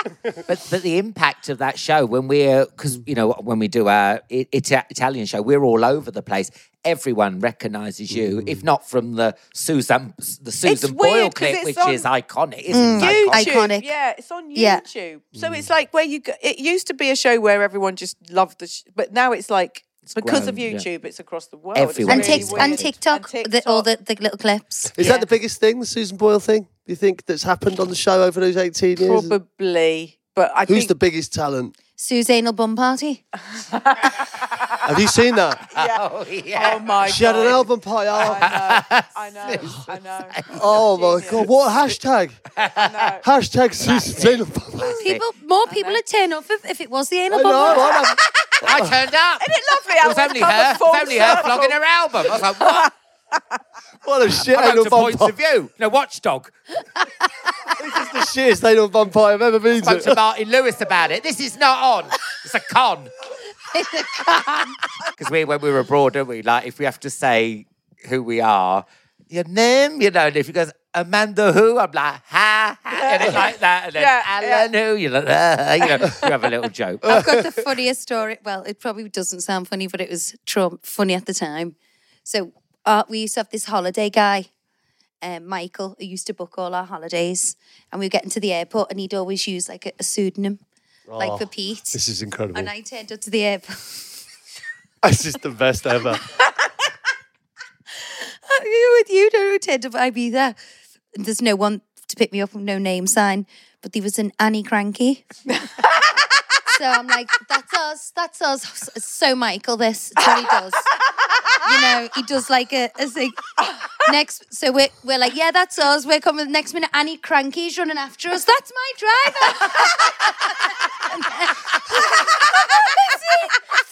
But but the impact of that show when we're because Mm. you know when we do our I- Ita- Italian show, we're all over the place. Everyone recognises you, if not from the Susan the Susan Boyle Mm-hmm. weird 'cause clip, it's which on Mm. is iconic. Isn't it? YouTube. It's iconic. Iconic. Yeah, it's on YouTube. Mm. Yeah. So it's like where you go, it used to be a show where everyone just loved the sh- but now it's like because of grown, yeah. YouTube it's across the world. Everywhere. and, It's really tic- takes- weird. and TikTok, And The, all the, the little clips. Is Yeah. that the biggest thing, the Susan Boyle thing? Do you think that's happened on the show over those 18 years? probably but I Who's think the biggest talent? Susanal bum party. Have you seen that? Oh yeah. Oh my She had an God. album party. Oh, I know. I know. I know. oh my Genius. God. What a hashtag? I know. Hashtag Susan Boyle. People, more people would turn up if, if it was the I anal know. bum party. I know. I turned up. Isn't it lovely? It how was we only come her. It full was only her circle? vlogging her album. I was like, what? What a shit I anal wrote to bum points party. of view. No watchdog. It's the shittest anal bum party I've ever been Spoke to to. Martin Lewis about it. This is not on. It's a con. Because we, when we were abroad, don't we? Like, if we have to say who we are, your name, you know, and if he goes, Amanda who? I'm like, ha, ha, and it's like that. And then Yeah, Alan who? You're like, uh, you know, you have a little joke. Uh, I've got the funniest story. Well, it probably doesn't sound funny, but it was Trump funny at the time. So uh, we used to have this holiday guy, um, Michael, who used to book all our holidays, and we were getting to the airport, and he'd always use like a, a pseudonym, like for Pete. Oh, This is incredible. and I turned up to the airport. This is the best ever. you with you don't tend to be there. There's no one to pick me up, no name sign, but there was an Annie Cranky. so I'm like, that's us, that's us. So Michael, this, it's what he does. You know, he does like a, a thing. Next, so we're, we're like, yeah, that's us. We're coming. The next minute, Annie Cranky's running after us. That's my driver. And then-